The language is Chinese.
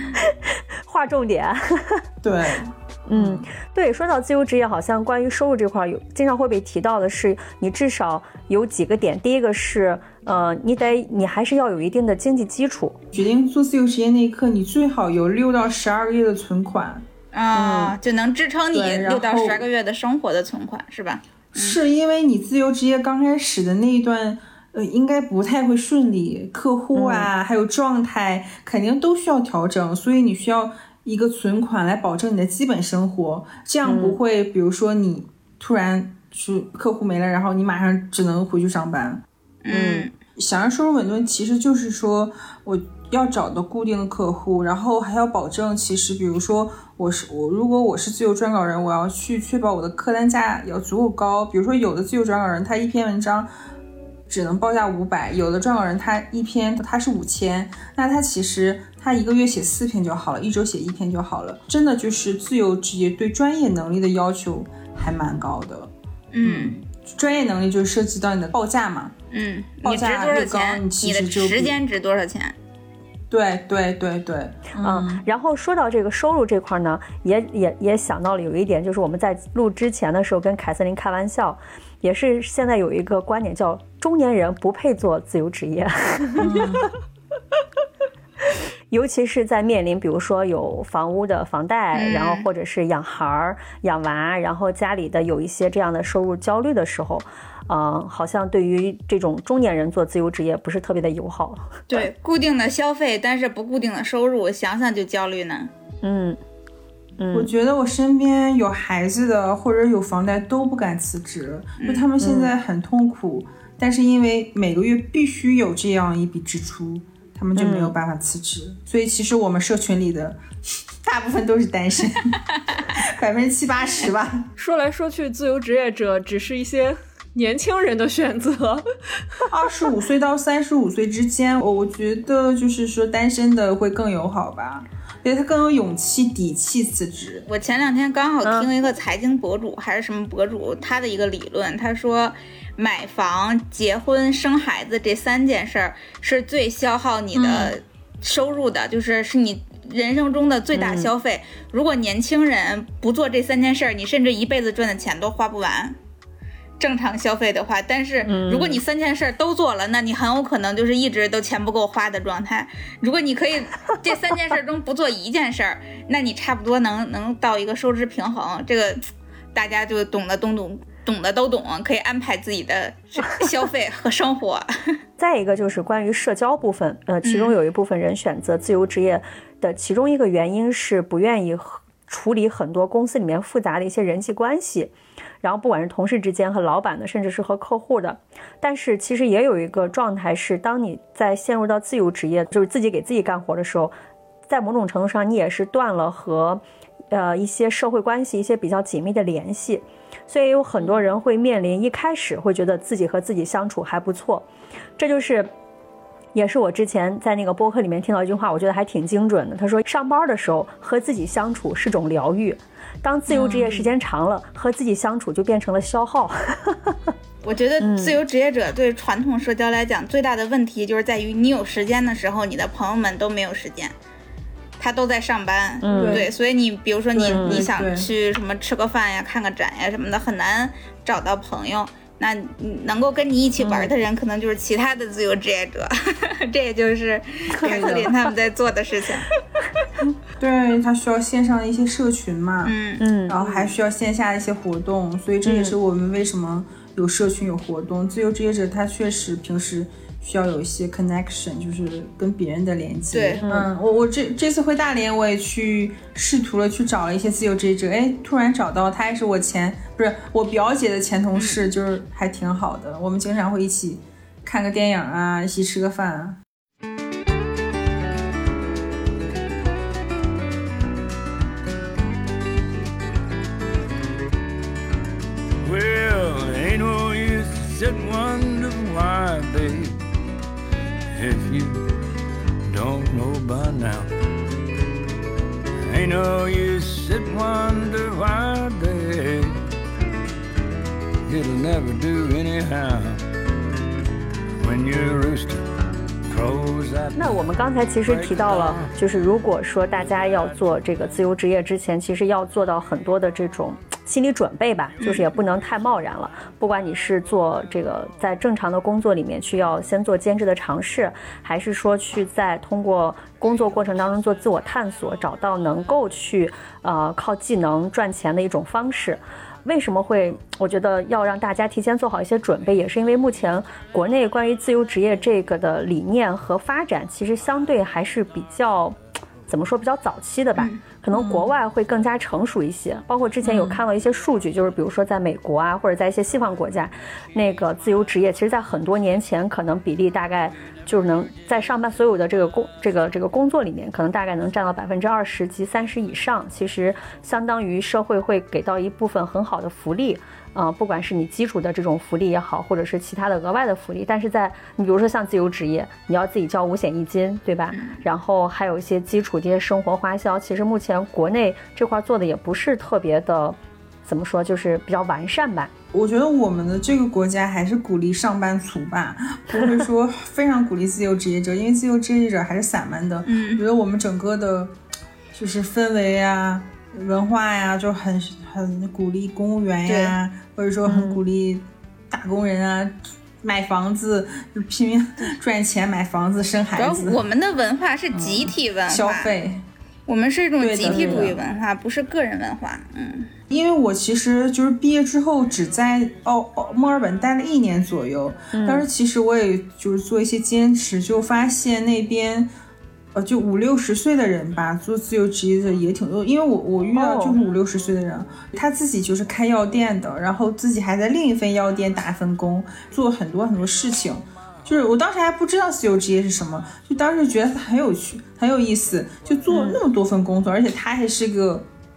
划重点。对，嗯，对，说到自由职业，好像关于收入这块有经常会被提到的是，你至少有几个点。第一个是，呃，你得你还是要有一定的经济基础。决定做自由职业那一刻，你最好有六到十二个月的存款。啊、就能支撑你六到十二个月的生活的存款，是吧？是因为你自由职业刚开始的那一段，呃，应该不太会顺利，客户啊，还有状态肯定都需要调整，所以你需要一个存款来保证你的基本生活，这样不会，比如说你突然是客户没了，然后你马上只能回去上班。嗯。想要收入稳定，其实就是说我要找的固定的客户，然后还要保证，其实比如说我是我，如果我是自由撰稿人，我要去确保我的客单价要足够高。比如说有的自由撰稿人，他一篇文章只能报价五百，有的撰稿人他一篇他是五千，那他其实他一个月写四篇就好了，一周写一篇就好了。真的就是自由职业对专业能力的要求还蛮高的，嗯专业能力就涉及到你的报价嘛。嗯，报价越高？你其实就时间值多少钱？对对对对，嗯，然后说到这个收入这块呢，也也也想到了有一点，就是我们在录之前的时候跟凯瑟琳开玩笑，也是现在有一个观点叫中年人不配做自由职业。尤其是在面临，比如说有房屋的房贷，嗯。然后或者是养孩儿、养娃，然后家里的有一些这样的收入焦虑的时候，呃，好像对于这种中年人做自由职业不是特别的友好。对，固定的消费，但是不固定的收入，想想就焦虑呢。嗯我觉得我身边有孩子的或者有房贷都不敢辞职，就他们现在很痛苦，但是因为每个月必须有这样一笔支出，他们就没有办法辞职。所以其实我们社群里的大部分都是单身，百分之七八十吧。说来说去，自由职业者只是一些年轻人的选择。二十五岁到三十五岁之间，我我觉得就是说单身的会更友好吧，因为他更有勇气、底气辞职。我前两天刚好听一个财经博主、还是什么博主，他的一个理论，他说买房、结婚、生孩子这三件事儿是最消耗你的收入的，就是是你人生中的最大消费。如果年轻人不做这三件事儿，你甚至一辈子赚的钱都花不完。正常消费的话，但是如果你三件事儿都做了，那你很有可能就是一直都钱不够花的状态。如果你可以这三件事儿中不做一件事儿，那你差不多能能到一个收支平衡。这个大家就懂得懂懂懂的都懂，可以安排自己的消费和生活。再一个就是关于社交部分，呃，其中有一部分人选择自由职业的其中一个原因是不愿意处理很多公司里面复杂的一些人际关系，然后不管是同事之间和老板的，甚至是和客户的。但是其实也有一个状态是，当你在陷入到自由职业，就是自己给自己干活的时候，在某种程度上你也是断了和呃一些社会关系一些比较紧密的联系，所以有很多人会面临一开始会觉得自己和自己相处还不错，这就是。也是我之前在那个播客里面听到一句话，我觉得还挺精准的。他说，上班的时候和自己相处是种疗愈，当自由职业时间长了，和自己相处就变成了消耗。我觉得自由职业者对传统社交来讲最大的问题就是在于，你有时间的时候，你的朋友们都没有时间，他都在上班。嗯。对，所以你比如说你你想去什么吃个饭呀、看个展呀什么的，很难找到朋友。那能够跟你一起玩的人，可能就是其他的自由职业者，这也就是凯瑟琳他们在做的事情。对他需要线上的一些社群嘛，嗯，嗯。然后还需要线下的一些活动，所以这也是我们为什么有社群有活动。自由职业者他确实平时需要有一些 connection，就是跟别人的连接。对嗯，我我这这次回大连，我也去试图了去找了一些自由职业者，哎，突然找到他也是我前不是我表姐的前同事，就是还挺好的，我们经常会一起看个电影啊，一起吃个饭啊。Well, ain't no use if you don't know by now. Ain't no use to sit wonder why, it'll never do anyhow. When your rooster crows 那我们刚才其实提到了，就是如果说大家要做这个自由职业之前，其实要做到很多的这种心理准备吧，就是也不能太贸然了。不管你是做这个在正常的工作里面去要先做兼职的尝试，还是说去在通过工作过程当中做自我探索，找到能够去呃靠技能赚钱的一种方式。为什么会？我觉得要让大家提前做好一些准备，也是因为目前国内关于自由职业这个的理念和发展，其实相对还是比较。怎么说比较早期的吧，可能国外会更加成熟一些。包括之前有看到一些数据，就是比如说在美国啊，或者在一些西方国家，那个自由职业，其实在很多年前可能比例大概就是能在上班所有的这个工这个这个工作里面，可能大概能占到百分之二十及三十以上。其实相当于社会会给到一部分很好的福利。啊、不管是你基础的这种福利也好，或者是其他的额外的福利，但是在你比如说像自由职业，你要自己交五险一金，对吧？然后还有一些基础这些生活花销，其实目前国内这块做的也不是特别的，怎么说，就是比较完善吧。我觉得我们的这个国家还是鼓励上班族吧，不会 说非常鼓励自由职业者，因为自由职业者还是散漫的。嗯我觉得我们整个的，就是氛围啊、文化呀，就很很鼓励公务员呀，或者说很鼓励打工人啊。买房子，就拼命 赚钱买房子、生孩子、我们的文化是集体文化，消费。我们是一种集体主义文化，不是个人文化。嗯，因为我其实就是毕业之后只在澳澳墨尔本待了一年左右，当时其实我也就是做一些兼职，就发现那边。呃，就五六十岁的人吧，做自由职业的也挺多。因为我我遇到就是五六十岁的人他自己就是开药店的，然后自己还在另一份药店打份工，做很多很多事情。就是我当时还不知道自由职业是什么，就当时觉得它很有趣，很有意思，就做那么多份工作，而且她还是个，